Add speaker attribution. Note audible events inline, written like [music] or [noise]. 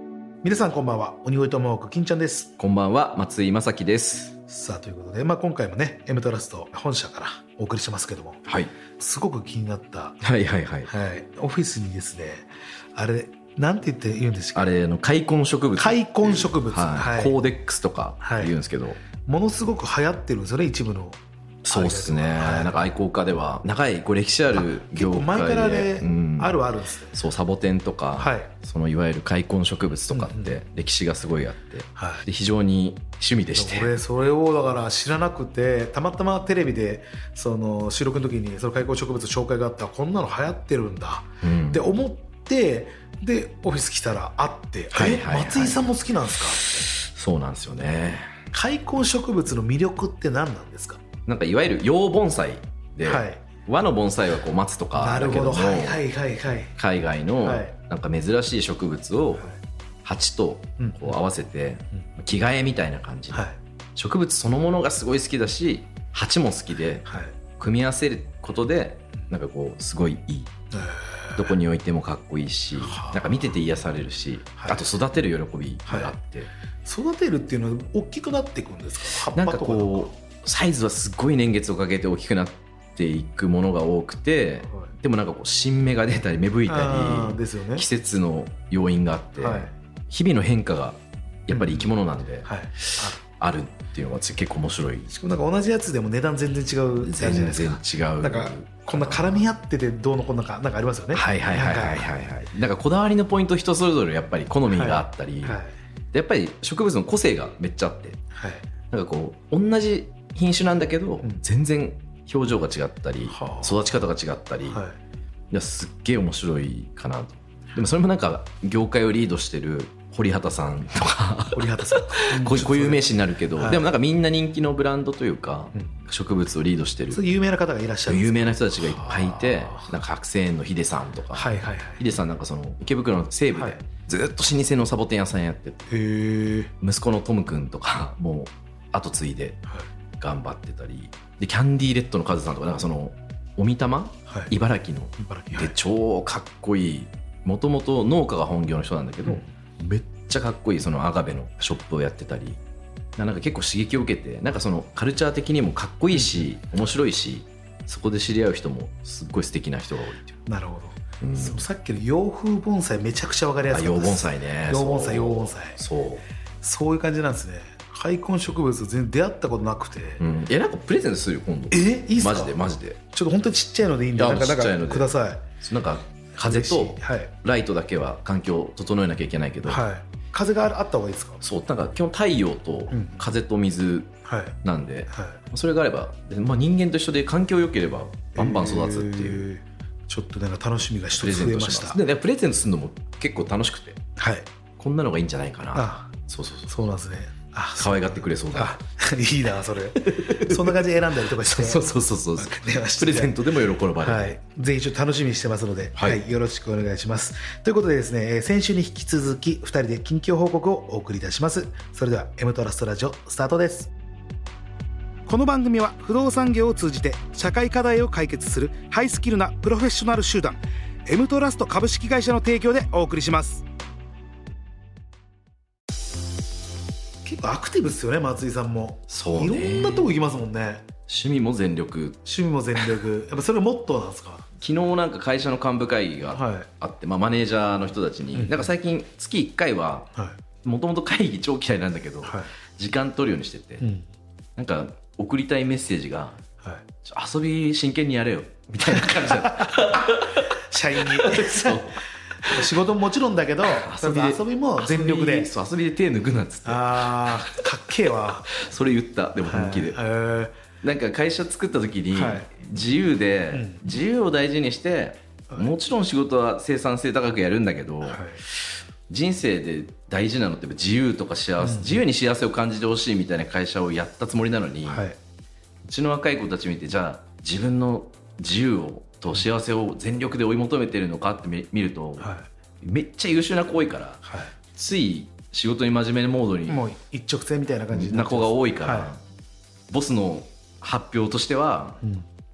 Speaker 1: 皆さんこんばんは鬼越トマホーク金ちゃんです
Speaker 2: こんばんは、松井正樹です。
Speaker 1: さあということで、まあ、今回もね「M トラスト」本社からお送りしてますけども
Speaker 2: はい。
Speaker 1: すごく気になった、
Speaker 2: はいはいはい。
Speaker 1: はい、オフィスにですねあれなんて言って言うんですか
Speaker 2: あれ、あの、開墾植物。
Speaker 1: 開墾植物、
Speaker 2: はい
Speaker 1: はい
Speaker 2: コーデックスとか言うんですけど、
Speaker 1: ものすごく流行ってるんですよね一部の
Speaker 2: そうですね。
Speaker 1: はい
Speaker 2: なんか愛好家では、長いこう歴史ある
Speaker 1: 結
Speaker 2: 業
Speaker 1: 構
Speaker 2: 界で。
Speaker 1: 前からね、
Speaker 2: うん
Speaker 1: あるはあるんですね
Speaker 2: そう、サボテンとか、
Speaker 1: はい
Speaker 2: そのいわゆる開墾植物とかって歴史がすごいあって、
Speaker 1: はい
Speaker 2: で非常に趣味でして。
Speaker 1: 俺それをだから知らなくてたまたまテレビでその収録の時にその開口植物紹介があったこんなの流行ってるんだ
Speaker 2: うん
Speaker 1: って思ってでオフィス来たら会って「
Speaker 2: はいはいはい
Speaker 1: え松井さんも好きなんです
Speaker 2: そうなんですよね。
Speaker 1: か?」開口植物の魅力って何なんですか
Speaker 2: なんかいわゆる洋盆栽で、
Speaker 1: はい
Speaker 2: 和の盆栽はこう松とか
Speaker 1: な
Speaker 2: だ
Speaker 1: る
Speaker 2: け
Speaker 1: ほ
Speaker 2: ども
Speaker 1: どはいはいはいはい
Speaker 2: 海外の
Speaker 1: はい
Speaker 2: なんか珍しい植物を鉢と
Speaker 1: うん
Speaker 2: こう合わせて
Speaker 1: う
Speaker 2: 着替えみたいな感じで
Speaker 1: はい
Speaker 2: 植物そのものがすごい好きだし鉢も好きで
Speaker 1: はい
Speaker 2: 組み合わせることでなんかこうすごいいいどこに置いてもかっこいいし
Speaker 1: はあ
Speaker 2: なんか見てて癒されるし
Speaker 1: はい
Speaker 2: あと育てる喜びがあって
Speaker 1: 育てるっていうのは大きくなっていくんですか葉
Speaker 2: な
Speaker 1: っぱ
Speaker 2: んか
Speaker 1: とかなんか
Speaker 2: こうサイズはすごい年月をかけて大きくなっていくものが多くて
Speaker 1: はい
Speaker 2: でもなんかこう新芽が出たり芽吹い
Speaker 1: あ
Speaker 2: た
Speaker 1: ーですよね
Speaker 2: り季節の要因があって
Speaker 1: はい
Speaker 2: 日々の変化がやっぱり生き物なんで
Speaker 1: はい
Speaker 2: あるっていうのは結構面白い
Speaker 1: しかもなんか同じやつでも値段全然違うやつじゃ
Speaker 2: 全
Speaker 1: ない
Speaker 2: 然
Speaker 1: です
Speaker 2: 違
Speaker 1: か
Speaker 2: う
Speaker 1: なんかこんな絡み合っててどうのこんなかなんかありますよね
Speaker 2: はいはいはいは
Speaker 1: なん
Speaker 2: い
Speaker 1: か
Speaker 2: はいはいなんかこだわりのポイント人それぞれやっぱり好みがあったり、
Speaker 1: はい
Speaker 2: でやっぱり植物の個性がめっちゃあって
Speaker 1: はい
Speaker 2: なんかこう同じ品種なんだけど、
Speaker 1: ん
Speaker 2: 全然表情が違ったり、
Speaker 1: はあ
Speaker 2: 育ち方が違ったり、
Speaker 1: はい
Speaker 2: い、やすっげえ面白いかなとでもそれもなんか業界をリードしてる堀畑さんとか
Speaker 1: 堀畑さん
Speaker 2: こう固有名
Speaker 1: 詞
Speaker 2: 詞になるけど、
Speaker 1: はい
Speaker 2: でもなんかみんな人気のブランドというか、
Speaker 1: うん
Speaker 2: 植物をリードしてる
Speaker 1: 有名な方がいらっしゃる
Speaker 2: 有名な人たちがいっぱいいて
Speaker 1: は
Speaker 2: なんか白製園のヒデさんとか、
Speaker 1: はいはいはい
Speaker 2: ヒデさんなんかその池袋の西部
Speaker 1: はい
Speaker 2: でずっと老舗のサボテン屋さんやってて
Speaker 1: へえ
Speaker 2: 息子のトム君とかもう後継いで
Speaker 1: はい
Speaker 2: 頑張ってたりでキャンディーレッドのカズさんとかなんかそのおみたま
Speaker 1: はい
Speaker 2: 茨城の
Speaker 1: 茨城
Speaker 2: で超かっこいいもともと農家が本業の人なんだけど、
Speaker 1: うん
Speaker 2: めっちゃかっこいいそのアガベのショップをやってたりなんか結構刺激を受けてなんかそのカルチャー的にもかっこいいし面白いしそこで知り合う人もすっごい素敵な人が多いっていう
Speaker 1: なるほ
Speaker 2: う
Speaker 1: ど
Speaker 2: ん
Speaker 1: そうさっきの洋風盆栽めちゃくちゃわかりや
Speaker 2: あ
Speaker 1: すいで
Speaker 2: 洋
Speaker 1: す
Speaker 2: 盆栽ね
Speaker 1: 洋盆栽
Speaker 2: そう
Speaker 1: 洋盆栽
Speaker 2: そ
Speaker 1: そういう感じなんですね開墾植物全然出会ったことなくて
Speaker 2: う、うん、えなんかプレゼントするよ今度
Speaker 1: えいいっすか
Speaker 2: マジでマジで
Speaker 1: ちょっと本当にちっちゃいのでいいんで
Speaker 2: いや
Speaker 1: なんかなん
Speaker 2: ちっちゃいの
Speaker 1: かく
Speaker 2: で
Speaker 1: ださい
Speaker 2: なんか風と
Speaker 1: 嬉しいはい
Speaker 2: ライトだけは環境を整えなきゃいけないけど、
Speaker 1: はい風があるあった方がいいですか
Speaker 2: そうなんか基本太陽と
Speaker 1: うん
Speaker 2: 風と水
Speaker 1: はい
Speaker 2: なんで、
Speaker 1: はい
Speaker 2: それがあれば、でまあ、人間と一緒で環境良ければバンバン育つっていう
Speaker 1: う、ちょっとなんか楽しみが一
Speaker 2: プレ
Speaker 1: つ
Speaker 2: ゼ
Speaker 1: 増
Speaker 2: ン
Speaker 1: え
Speaker 2: ト
Speaker 1: ま
Speaker 2: しま
Speaker 1: し
Speaker 2: す
Speaker 1: た
Speaker 2: ででプレゼントするのも結構楽しくて
Speaker 1: はい
Speaker 2: こんなのがいいんじゃないかな
Speaker 1: あ
Speaker 2: そうそうそう
Speaker 1: そうなんですねあ
Speaker 2: 可愛がってくれそうだ
Speaker 1: あ [laughs] いいなそれそんな感じで選んだりとかして
Speaker 2: そうそうそうそう
Speaker 1: りました
Speaker 2: プレゼントでも喜ばれる、
Speaker 1: はい、ぜひちょっと楽しみにしてますので、は
Speaker 2: はい
Speaker 1: いよろしくお願いしますということでですねえー先週に引き続き2人で近況報告をお送りいたしますそれでは「M トラストラジオ」スタートですこの番組は不動産業を通じて社会課題を解決するハイスキルなプロフェッショナル集団 M トラスト株式会社の提供でお送りします結構アクティブですよね松井さんも
Speaker 2: そう
Speaker 1: いろ
Speaker 2: ね
Speaker 1: んなとこ行きますもんね
Speaker 2: 趣味も全力
Speaker 1: 趣味も全
Speaker 2: [laughs]
Speaker 1: 力やっぱそれモットーなんですか
Speaker 2: 昨日なんか会社の幹部会議
Speaker 1: は
Speaker 2: が
Speaker 1: い
Speaker 2: あって、まあ、マネージャーの人たちに、なんか最近月1回は
Speaker 1: は
Speaker 2: もともと会議超嫌いなんだけど、
Speaker 1: はい
Speaker 2: 時間取るようにしてて、
Speaker 1: い、うん
Speaker 2: なんか送りたいメッセージが
Speaker 1: はい、
Speaker 2: 「ちょ遊び真剣にやれよ」みたいな感じだ
Speaker 1: [laughs]
Speaker 2: っ
Speaker 1: 社員に
Speaker 2: たそう
Speaker 1: 仕事ももちろんだけ
Speaker 2: [laughs]
Speaker 1: ど遊び
Speaker 2: で
Speaker 1: 遊びも全力
Speaker 2: 遊
Speaker 1: で
Speaker 2: びそう遊びで手抜くなっつって
Speaker 1: ああかっけえわ
Speaker 2: それ言ったでも本気で、
Speaker 1: はいえー
Speaker 2: なんか会社作った時に
Speaker 1: はい
Speaker 2: 自由で、
Speaker 1: うん
Speaker 2: 自由を大事にして、もちろん仕事は生産性高くやるんだけど、
Speaker 1: はい
Speaker 2: 人生で大事なのって自由とか幸せ、自由に幸せを感じてほしいみたいな会社をやったつもりなのに、
Speaker 1: はいう
Speaker 2: ちの若い子たち見てじゃあ自分の自由をと幸せを全力で追い求めてるのかってみ見ると、
Speaker 1: はい
Speaker 2: めっちゃ優秀な子多いから
Speaker 1: は
Speaker 2: つい仕事に真面目なモードに
Speaker 1: いもう一直線みたいな感じに
Speaker 2: な
Speaker 1: っちゃ
Speaker 2: 子
Speaker 1: う
Speaker 2: が多いから、
Speaker 1: は
Speaker 2: ボスの発表としては、
Speaker 1: ん